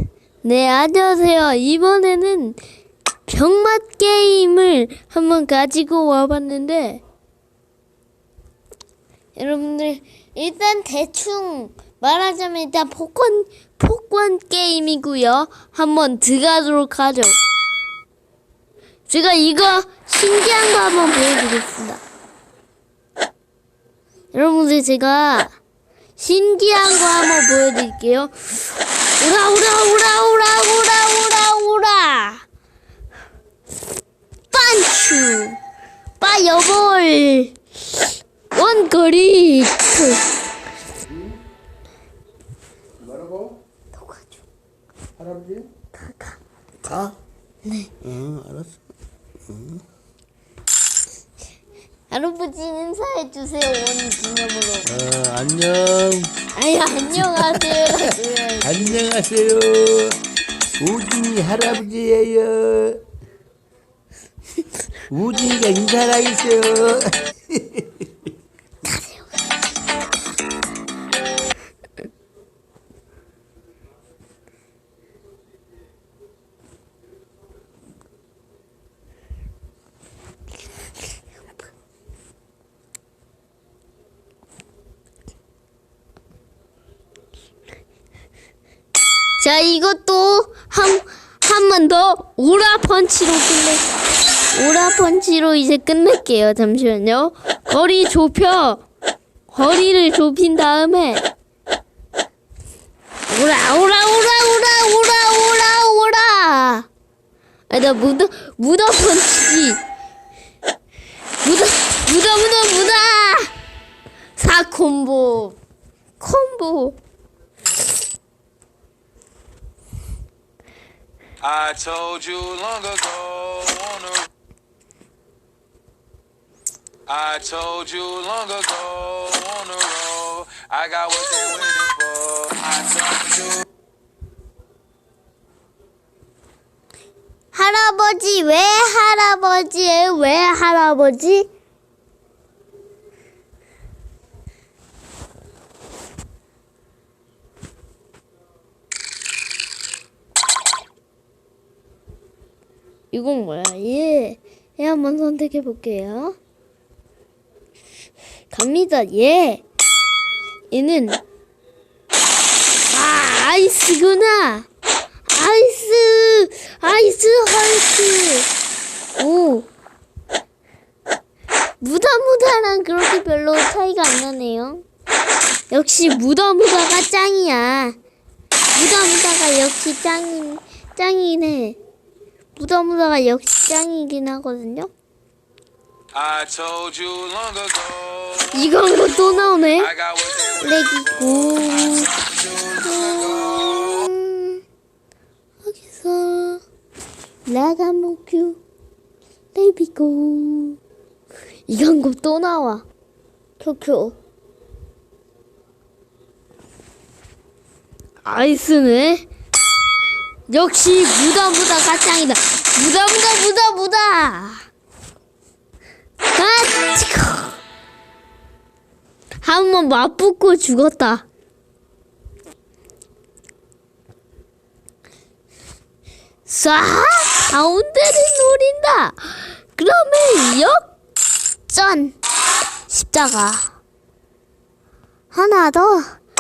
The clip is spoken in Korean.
네 안녕하세요. 이번에는 병맛 게임을 한번 가지고 와봤는데 여러분들 일단 대충 말하자면 일단 복권 복권 게임이고요. 한번 들어가도록 하죠. 제가 이거 신기한 거 한번 보여드리겠습니다. 여러분들 제가 신기한 거 한번 보여드릴게요. 오라 오라 오라 오라 오라 오라 오라 빤추 빠여볼 원거리 뭐라고? 도가죠 할아버지? 가가 가? 네. 응, 알았어. 할아버지 인사해 주세요 원 기념으로 어, 안녕. 아니 안녕하세요. 안녕하세요. 우진이 할아버지예요. 우진이가 인사를 하겠어요. 자 이것도 한 한 번 더 오라 펀치로 끝내 오라 펀치로 이제 끝낼게요. 잠시만요. 거리 좁혀. 거리를 좁힌 다음에 오라 오라 오라 오라 오라 오라 오라. 아 나 무더 무더 펀치지. 무더 무더 무더 무더. 사 콤보. 콤보 I told you long ago on the I told you long ago on the road I got what they waiting for. I told you. 할아버지 왜 할아버지예요 왜 할아버지? 이건 뭐야? 예. 예 한번 선택해 볼게요. 갑니다. 예. 얘는 아 아이스구나. 아이스 아이스 헐크 오 무다무다랑 그렇게 별로 차이가 안 나네요 역시 무다무다가 짱이야 무다무다가 역시 짱이 짱이네 무다무다가 역시 짱이긴 하거든요? 이건 거또 나오네? 레기고 음, 여기서 라가모큐 레비고 이건 거또 나와. 큐큐 아이스네 역시 무다 무다 가짱이다 무다 무다 무다 무다 아 한번 맞붙고 죽었다 쏴! 가운데를 노린다! 그러면 역전! 십자가. 하나 더.